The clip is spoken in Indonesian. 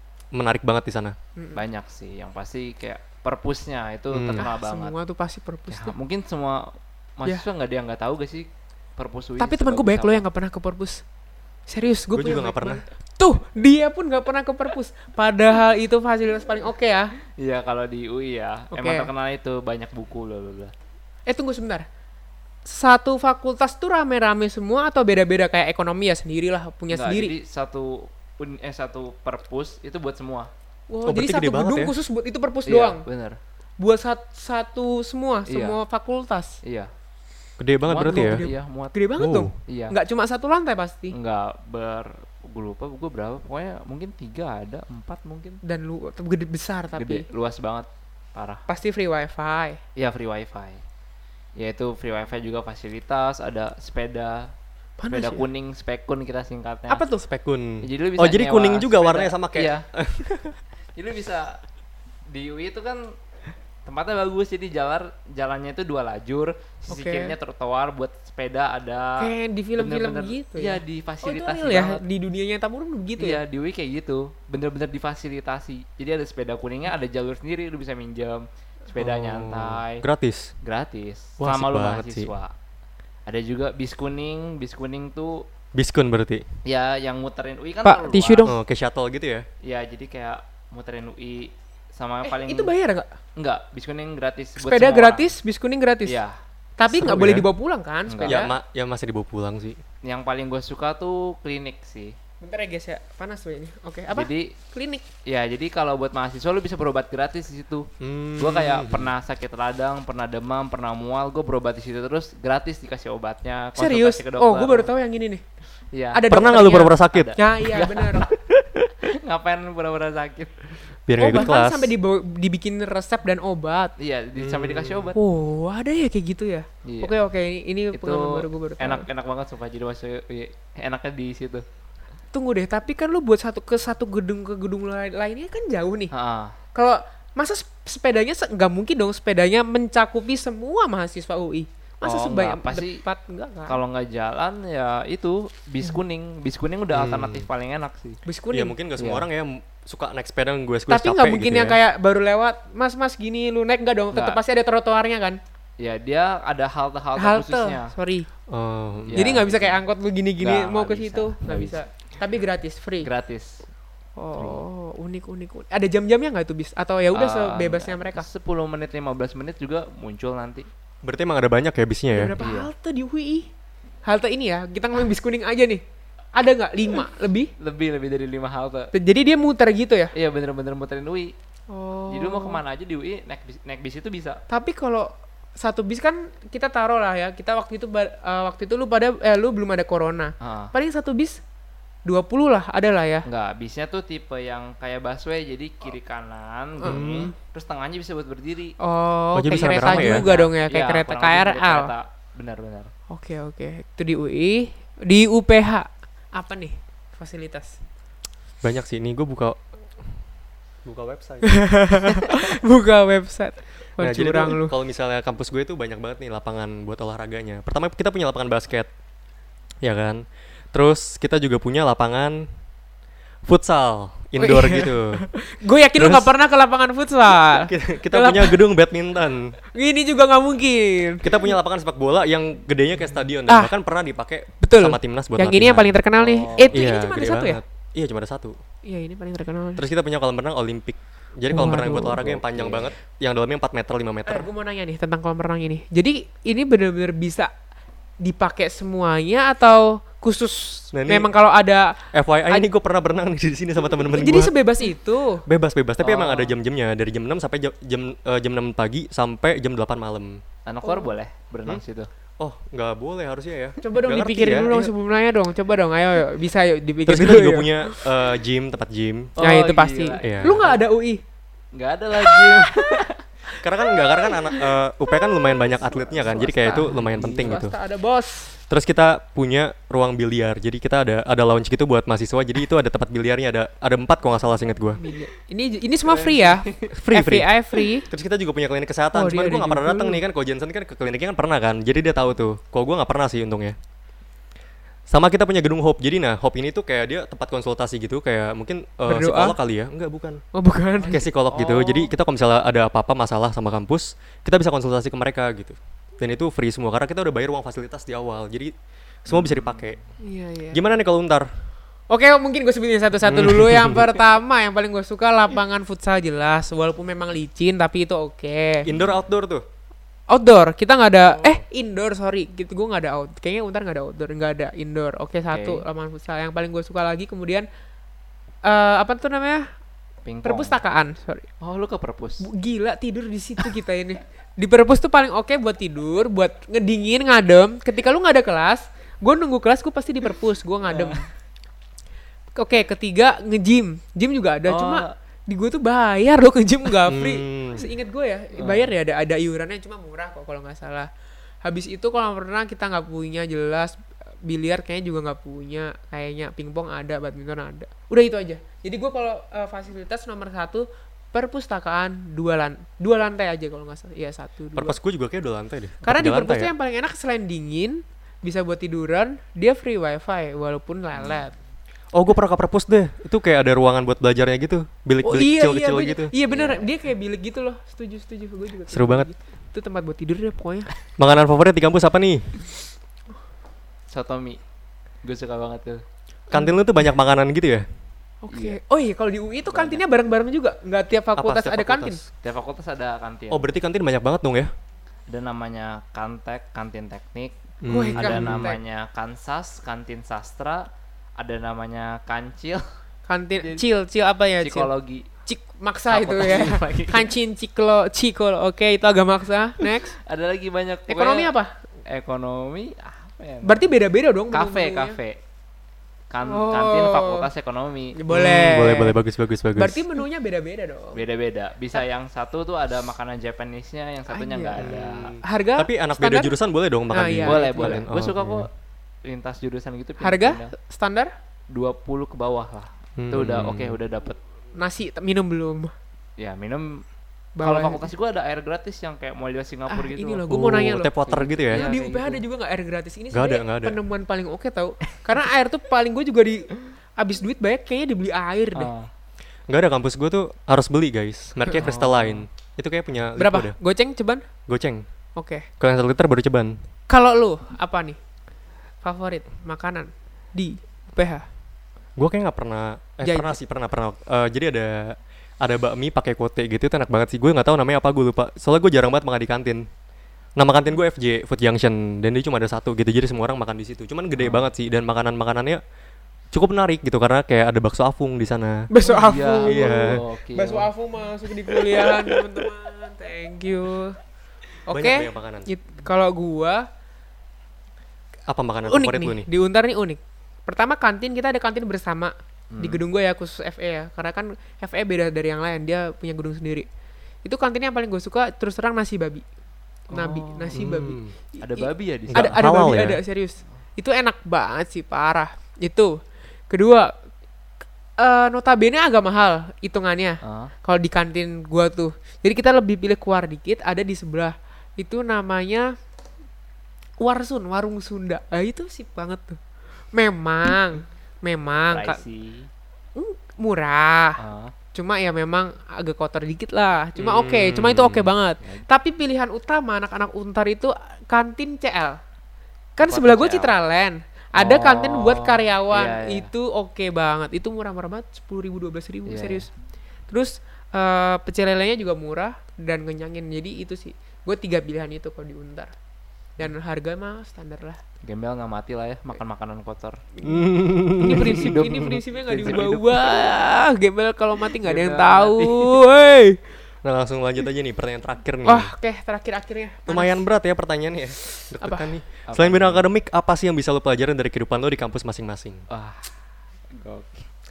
menarik banget di sana Banyak sih yang pasti kayak perpusnya itu Hmm. Ah, terkenal banget. Semua tuh pasti perpus Ya, tuh. mungkin semua mahasiswa nggak ada yang nggak tahu gak sih perpus UI Tapi teman gue sebagus banyak loh apa. yang nggak pernah ke perpus. Serius, gue Gua juga nggak pernah. Tuh, dia pun nggak pernah ke perpus. Padahal itu fasilitas paling oke ya. Iya kalau di UI ya Oke. emang terkenal itu banyak buku loh loh loh. Eh tunggu sebentar. Satu fakultas tuh rame-rame semua atau beda-beda kayak ekonomi ya sendirilah punya Nggak, sendiri. Jadi satu un, eh satu perpus itu buat semua. Wow, Oh, jadi berarti satu gede banget gedung ya. khusus buat itu perpus Iya, doang. Bener. Buat sat- satu semua, Iya. semua fakultas. Iya. gede banget Muat berarti loh, ya gede- Iya muat. Gede banget Wow. dong. Iya. Hmm. Nggak cuma satu lantai pasti. Nggak ber gue lupa gue berapa pokoknya mungkin tiga ada empat mungkin Dan lu gede besar gede tapi luas banget parah pasti free wifi. Iya free wifi yaitu free wifi juga fasilitas ada sepeda Panas sepeda ya? kuning spekun kita singkatnya Apa tuh? spekun Ya, jadi lu bisa oh jadi nyewa kuning juga sepeda. warnanya sama kayak Iya. jadi lu bisa di UI itu kan tempatnya bagus jadi jalan jalannya itu dua lajur sisi Oke. kirinya trotoar buat sepeda ada Kayak di film-film Bener-bener- gitu ya. iya di Oh, itu fasilitas real ya di dunia nyata pun begitu ya. iya di UI kayak gitu bener-bener difasilitasi jadi ada sepeda kuningnya ada jalur sendiri lu bisa minjem Oh, sepeda Iya, nyantai gratis gratis Wah, asik sama lu banget sih. mahasiswa ada juga bis kuning bis kuning tuh biskun berarti ya yang muterin UI kan Pak, terlalu tisu luas. dong. oh kayak shuttle gitu ya ya jadi kayak muterin UI sama Eh, paling itu bayar nggak? enggak bis kuning gratis buat Sepeda semua gratis, bis kuning gratis. orang. iya Tapi Seru nggak boleh ya. dibawa pulang kan Nggak. sepeda? ya ma ya masih dibawa pulang sih yang paling gue suka tuh klinik sih Bentar ya guys ya, panas gue ini. Oke, apa? jadi Klinik. ya jadi kalau buat mahasiswa lu bisa berobat gratis di situ hmm. Gua kayak pernah sakit radang pernah demam pernah mual gue berobat di situ terus gratis dikasih obatnya konsultasi Serius? ke Oh, dokter. gue baru tahu yang ini nih. iya Ada pernah nggak lu dokternya. pura-pura sakit Ya iya benar. ngapain pura-pura sakit biar Oh nggak ikut bahkan kelas sampai dibawa- dibikin resep dan obat. iya di- sampai dikasih obat Wow ada ya kayak gitu ya. Iya. Oke oke ini, ini itu pengalaman baru gue baru tahu. enak enak banget sumpah jadi masuk UI. enaknya di situ Tunggu deh, tapi kan lu buat satu ke satu gedung ke gedung lain lainnya kan jauh nih. Heeh. Kalau masa sep- sepedanya se- nggak mungkin dong sepedanya mencakupi semua mahasiswa UI. Masa Oh, sebanyak nggak, pasti depat enggak kan? kalau nggak jalan ya itu bis kuning bis kuning Hmm. udah alternatif paling enak sih Bis kuning. ya mungkin gak semua Iya. orang ya m- suka naik sepeda gue gue Tapi nggak mungkin yang ya. kayak baru lewat, mas mas gini lu naik nggak dong? Tetap Nggak. pasti ada trotoarnya kan? ya dia ada halte halte Halte, khususnya sorry. Oh, Iya. Jadi nggak bisa kayak angkot lu gini-gini Nggak, mau nggak ke bisa, situ, nggak nggak bisa. Tapi gratis, free. gratis oh, unik unik unik. Ada jam-jamnya nggak tuh bis? Atau ya udah Eh, sebebasnya mereka? 10 menit 15 menit juga muncul nanti berarti emang ada banyak ya bisnya ya Ada berapa Iya. halte di UI? Halte ini ya, kita ngomongin bis kuning aja nih. Ada nggak lima lebih? lebih lebih dari lima halte Jadi dia muter gitu ya? iya bener-bener muterin UI Oh. jadi lu mau kemana aja di UI naik bis, naik bis itu bisa Tapi kalau satu bis kan kita taruh lah ya. Kita waktu itu ba- eh, waktu itu lu pada eh lu belum ada corona. Heeh. Paling satu bis 20 lah ada lah ya. Enggak, bisnya tuh tipe yang kayak busway jadi kiri kanan Hmm. gini, terus tengahnya bisa buat berdiri. Oh, Oh, jadi kayak bisa kereta rame-rame ya? juga dong ya, kayak Iya, kereta kurang lebih kayak KRL. kereta. Benar-benar. Oke, oke. Itu di UI, di UPH. Apa nih fasilitas? banyak sih ini gue buka buka website Buka website. Wah, Nah, jadi curang tuh lu. kalau misalnya kampus gue itu banyak banget nih lapangan buat olahraganya. Pertama kita punya lapangan basket, ya kan. Terus kita juga punya lapangan futsal indoor iya. gitu. Gue yakin lu Terus- gak pernah ke lapangan futsal. Kita, kita Lap- punya gedung badminton. Ini juga nggak mungkin. Kita punya lapangan sepak bola yang gedenya kayak stadion Hmm. dan Ah. bahkan pernah dipakai Betul. sama timnas buat yang ini yang paling latihan. terkenal nih. Oh. Eh, itu iya, ini cuma ada gede satu ya? banget. Iya, cuma ada satu. Iya, ini paling terkenal. Terus kita punya kolam renang Olimpik. Jadi kolam renang buat Waduh. olahraga yang panjang banget, yang dalamnya 4 meter, 5 meter. Eh, gue mau nanya nih tentang kolam renang ini. Jadi ini benar-benar bisa dipakai semuanya atau khusus Nah, ini- memang kalau ada FYI Ad- ini gue pernah berenang di sini sama temen-temen jadi gue. sebebas itu. bebas bebas tapi emang Oh. ada jam-jamnya dari jam 6 sampai jam jam, eh, jam 6 pagi sampai jam 8 malam Anak Oh. luar boleh Hmm? berenang situ. oh nggak boleh harusnya ya Coba dong Nggak ngerti dipikirin ya. dulu Gitu ya? dong Iya. sebelum nanya dong. Coba dong, ayo, ayo. bisa yuk dipikirin terus kita dulu. juga yuk. punya eh, gym tempat gym Nah, Oh, itu pasti. gila. Iya. Lu nggak ada UI. Enggak ada lagi. karena kan enggak karena kan anak eh, UP kan lumayan banyak atletnya kan jadi kayak itu lumayan penting gitu Swasta ada bos. terus kita punya ruang biliar jadi kita ada ada lounge gitu buat mahasiswa jadi itu ada tempat biliarnya ada ada empat kalau nggak salah singkat gue Iya. Ini ini semua free ya? Free, free. FYI free. terus kita juga punya klinik kesehatan Oh, dia cuman gue ada nggak pernah juga. datang nih kan kalau Jensen kan ke kliniknya kan pernah kan jadi dia tahu tuh kalau gue nggak pernah sih untungnya sama kita punya gedung Hope jadi nah Hope ini tuh kayak dia tempat konsultasi gitu kayak mungkin eh, Berdoa? psikolog kali ya enggak bukan Oh bukan. kayak psikolog gitu. Jadi kita kalau misalnya ada apa-apa masalah sama kampus, kita bisa konsultasi ke mereka gitu. Dan itu free semua karena kita udah bayar uang fasilitas di awal. Jadi semua bisa dipakai. Iya iya. Gimana nih kalau untar? Oke, mungkin gue sebutin satu-satu dulu. Yang pertama, yang paling gue suka lapangan futsal jelas, walaupun memang licin tapi itu oke. Indoor outdoor tuh. Outdoor, kita nggak ada, eh indoor sorry, gitu gue nggak ada out. Kayaknya untar nggak ada outdoor, nggak ada indoor. Oke satu Oke. lapangan futsal. Yang paling gue suka lagi kemudian eh apa tuh namanya Pingpong. perpustakaan. Sorry, Oh, lu ke perpus. Bu- gila tidur di situ kita ini. Di perpus tuh paling oke buat tidur, buat ngedingin, ngadem. Ketika lu nggak ada kelas, gue nunggu kelas gue pasti di perpus, gue ngadem. Oke, ketiga nge-gym. Gym juga ada, Oh. cuma di gue tuh bayar lo ke gym nggak free. Hmm. Seingat gue ya, bayar ya ada ada iurannya cuma murah kok kalau nggak salah. Habis itu kalau pernah kita nggak punya jelas biliar kayaknya juga nggak punya kayaknya pingpong ada badminton ada udah itu aja jadi gue kalau eh, fasilitas nomor satu perpustakaan dua lan dua lantai aja kalau nggak salah iya satu dua Perpus gue juga kayak udah lantai deh. karena di Tiga lantai ya? perpus tuh yang paling enak selain dingin bisa buat tiduran dia free wifi walaupun lelet Oh gue pernah ke perpus deh. Itu kayak ada ruangan buat belajarnya gitu. Bilik-bilik kecil-kecil gua- gitu. Oh, Iya bener, dia kayak bilik gitu loh. Setuju, setuju. Gue juga. Seru kayak banget. gitu. Itu tempat buat tidur deh pokoknya. Makanan favorit di kampus apa nih? Sotomi. Gue suka banget tuh. Kantin lu tuh banyak makanan gitu ya? Oke. Oh iya, kalau di UI itu kantinnya bareng-bareng juga. Nggak tiap fakultas setiap ada kantin. fakultas? Tiap fakultas ada Iya. kantin. Oh berarti kantin banyak banget dong ya? Ada namanya Kantek, kantin teknik. Hmm. Woi, Kantek. Ada namanya Kansas, kantin sastra. Ada namanya Kancil, Kantin chill, chill apa ya? Chill. psikologi. Cik maksa itu Fakultas ya. lagi. Kancin ciklo, cikol. Oke, itu agak maksa. Next. Ada lagi banyak pokoknya- Ekonomi apa? Ekonomi apa ya? Berarti beda-beda dong. kafe, menu-menunya. kafe. Kan- Oh. Kantin fakultas Boleh. ekonomi. Hmm, boleh boleh bagus bagus bagus. Berarti menunya beda-beda dong. Beda-beda. Bisa yang satu tuh ada makanan Japanese-nya, yang satunya nggak ada. Harga? Tapi anak beda standar? jurusan boleh dong makan Ah, di iya. Boleh, kantin? boleh. Gue Oh, suka oke. kok lintas jurusan gitu pindah- Harga pindah. standar? 20 ke bawah lah. Itu Hmm. udah oke, udah dapet. Nasi t- minum belum. Ya, minum kalau Bawahnya. fakultas gue ada air gratis yang kayak model Singapura Ah, gitu. ini loh, loh. gua mau Oh, nanya loh. Tap water gitu ya? Lu Iya, di kayak UPH ada gitu. juga nggak air gratis ini? Nggak ada, sebenarnya nggak ada. Penemuan paling oke tau. Karena air tuh paling gue juga di abis duit banyak kayaknya dibeli air deh. Ah, Nggak ada kampus gue tuh harus beli guys. Merknya Crystalline. Itu kayak punya Lipo Oh. Berapa? dah. Goceng ceban? Goceng. Oke. Kalau yang satu liter baru ceban. Kalau lu apa nih favorit makanan di UPH? Gue kayak nggak pernah. Eh Jahit. pernah sih pernah pernah. Eh, jadi ada ada bakmi pakai kote gitu itu enak banget sih. Gue nggak tahu namanya apa gue lupa. Soalnya gue jarang banget makan di kantin. Nama kantin gue FJ Food Junction dan dia cuma ada satu gitu. Jadi semua orang makan di situ. Cuman Oh. gede banget sih dan makanan makanannya cukup menarik gitu karena kayak ada bakso afung di sana. Bakso iya, afu. Iya. oke. Bakso afu masuk di kuliahan teman-teman. Thank you. Oke. Banyak-banyak makanan. it- Kalau gua Apa makanan unik favorit nih, lu nih? di Untar nih unik. Pertama kantin kita ada kantin bersama di Hmm. gedung gue ya khusus FE ya, karena kan FE beda dari yang lain, dia punya gedung sendiri. Itu kantinnya yang paling gue suka terus terang nasi babi. Nabi, nasi Hmm. babi. I- Ada i- babi ya di Nggak Ada sana? ada halal babi ya? ada serius. Itu enak banget sih parah. Itu. Kedua eh, notabene agak mahal hitungannya. Ah, Kalau di kantin gua tuh. Jadi kita lebih pilih keluar dikit, ada di sebelah. Itu namanya Warsun, warung Sunda. Ah, itu sip banget tuh. Memang, memang Kak, pricey. murah. Ah, Cuma ya memang agak kotor dikit lah. Cuma Hmm. oke, cuma itu oke banget. Ya. Tapi pilihan utama anak-anak Untar itu kantin CL. Kan Kantin sebelah gue CL. Citraland. Ada kantin buat Oh, karyawan. iya, iya. Itu oke banget. Itu murah-murah banget, 10.000 12.000 Iya, serius. Terus eh pecel lelenya juga murah dan kenyangin. Jadi itu sih gue tiga pilihan itu kalau di Untar. Dan harga mah standar lah. gembel nggak mati lah ya makan makanan kotor. Ini prinsip Hidup. ini prinsipnya nggak Prinsip diubah-ubah. Gembel kalau mati nggak ada yang Gembel mati. tahu. Woi. Nah langsung lanjut aja nih pertanyaan terakhir Hmm. nih. Wah, oke terakhir akhirnya. Lumayan berat ya pertanyaannya. ya. Deg-degan nih. Apa? Selain bidang Ah. akademik, apa sih yang bisa lo pelajarin dari kehidupan lo di kampus masing-masing? Wah, gokil.